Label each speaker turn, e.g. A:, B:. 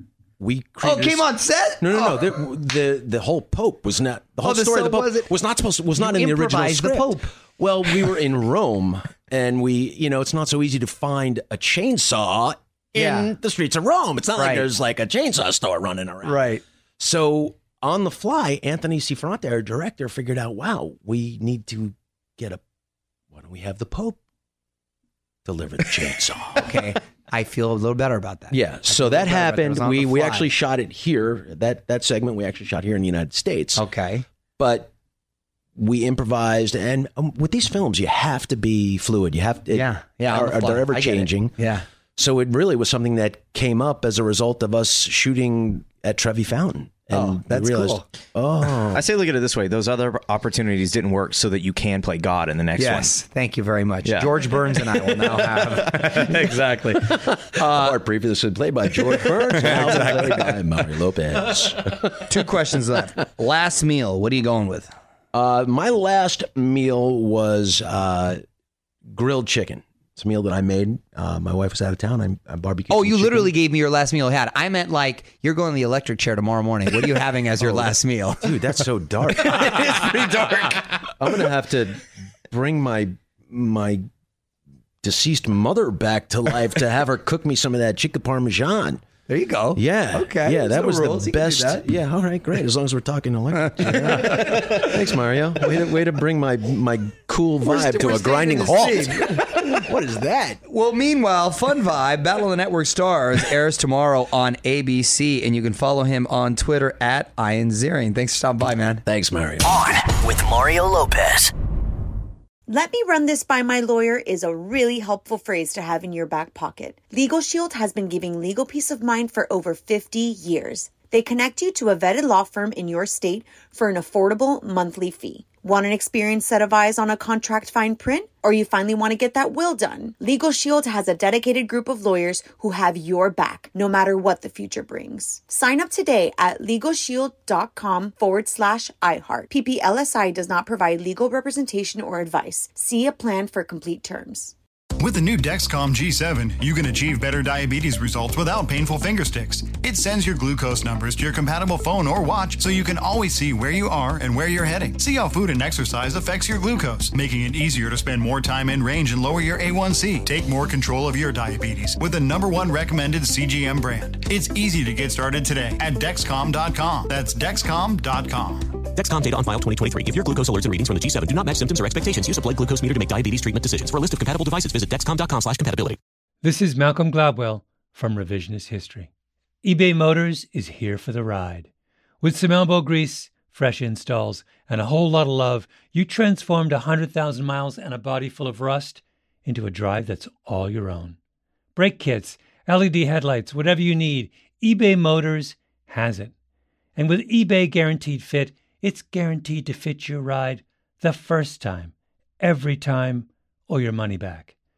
A: We
B: Oh,
A: created
B: it came
A: this-
B: on set.
A: No, no, no.
B: Oh.
A: The, the the whole Pope was not the whole
B: the
A: story
B: so
A: of the Pope
B: was
A: was,
B: it-
A: not supposed to, was not
B: You
A: in the original
B: improvised the
A: script.
B: Pope.
A: Well, we were in Rome, and we you know it's not so easy to find a chainsaw in
B: Yeah.
A: the streets of Rome. It's not
B: Right.
A: like there's like a chainsaw store running around.
B: Right.
A: So on the fly, Anthony Cifrante, our director, figured out, wow, we need to get a. Why don't we have the Pope deliver the chainsaw?
B: Okay, I feel a little better about that.
A: Oh. Yeah,
B: I
A: so
B: feel
A: that
B: better about It was
A: happened.
B: on
A: We
B: the
A: we
B: fly.
A: actually shot it here. That that segment we actually shot here in the United States.
B: okay.
A: But we improvised, and um, with these films, you have to be fluid. You have to,
B: Yeah, yeah, on
A: are,
B: the
A: are-
B: fly.
A: they're ever
B: I get it.
A: changing.
B: Yeah.
A: So it really was something that came up as a result of us shooting at Trevi Fountain.
C: Oh,
A: we
C: that's
A: realized,
C: cool.
A: Oh,
C: I say look at it this way: those other opportunities didn't work, so that you can play God in the next
B: yes. Thank you very much.
C: Yeah.
B: George Burns and I will now have.
C: one. exactly.
B: Uh,
A: Our previously played by George Burns, now played by Mario Lopez.
B: Two questions left. Last meal. What are you going with?
A: Uh, my last meal was uh, grilled chicken. It's a meal that I made. Uh, my wife was out of town. I, I barbecued.
B: Oh,
A: some
B: you
A: chicken.
B: literally gave me your last meal I had. I meant like you're going to the electric chair tomorrow morning. What are you having as your last meal?
A: dude. That's so dark. it is pretty dark. I'm gonna have to bring my my deceased mother back to life to have her cook me some of that chicken parmesan.
B: There you go.
A: Yeah.
B: Okay.
A: Yeah,
B: There's
A: that
B: no
A: was
B: rules.
A: the
B: You can do
A: best.
B: that.
A: Yeah. All right. Great. As long as we're talking electric. Thanks, Mario. Way to way to bring my my cool vibe
B: st-
A: to
B: we're
A: a grinding halt.
B: staying
A: what is that?
B: Well, meanwhile, Fun Vibe, Battle of the Network Stars, airs tomorrow on ABC, and you can follow him on Twitter at Ian Ziering. Thanks for stopping by, man.
A: Thanks, Mario.
D: On with Mario Lopez.
E: Let me run this by my lawyer is a really helpful phrase to have in your back pocket. Legal Shield has been giving legal peace of mind for over 50 years. They connect you to a vetted law firm in your state for an affordable monthly fee. Want an experienced set of eyes on a contract fine print? Or you finally want to get that will done? Legal Shield has a dedicated group of lawyers who have your back, no matter what the future brings. Sign up today at LegalShield.com forward slash iHeart. PPLSI does not provide legal representation or advice. See a plan for complete terms.
F: With the new Dexcom G7, you can achieve better diabetes results without painful fingersticks. It sends your glucose numbers to your compatible phone or watch so you can always see where you are and where you're heading. See how food and exercise affects your glucose, making it easier to spend more time in range and lower your A1C. Take more control of your diabetes with the number one recommended CGM brand. It's easy to get started today at Dexcom.com. That's Dexcom.com.
G: Dexcom data on file 2023. If your glucose alerts and readings from the G7 do not match symptoms or expectations, use a blood glucose meter to make diabetes treatment decisions. For a list of compatible devices, visit dexcom.com slash compatibility.
H: This is Malcolm Gladwell from Revisionist History. eBay Motors is here for the ride. With some elbow grease, fresh installs, and a whole lot of love, you transformed 100,000 miles and a body full of rust into a drive that's all your own. Brake kits, LED headlights, whatever you need, eBay Motors has it. And with eBay Guaranteed Fit, it's guaranteed to fit your ride the first time, every time, or your money back.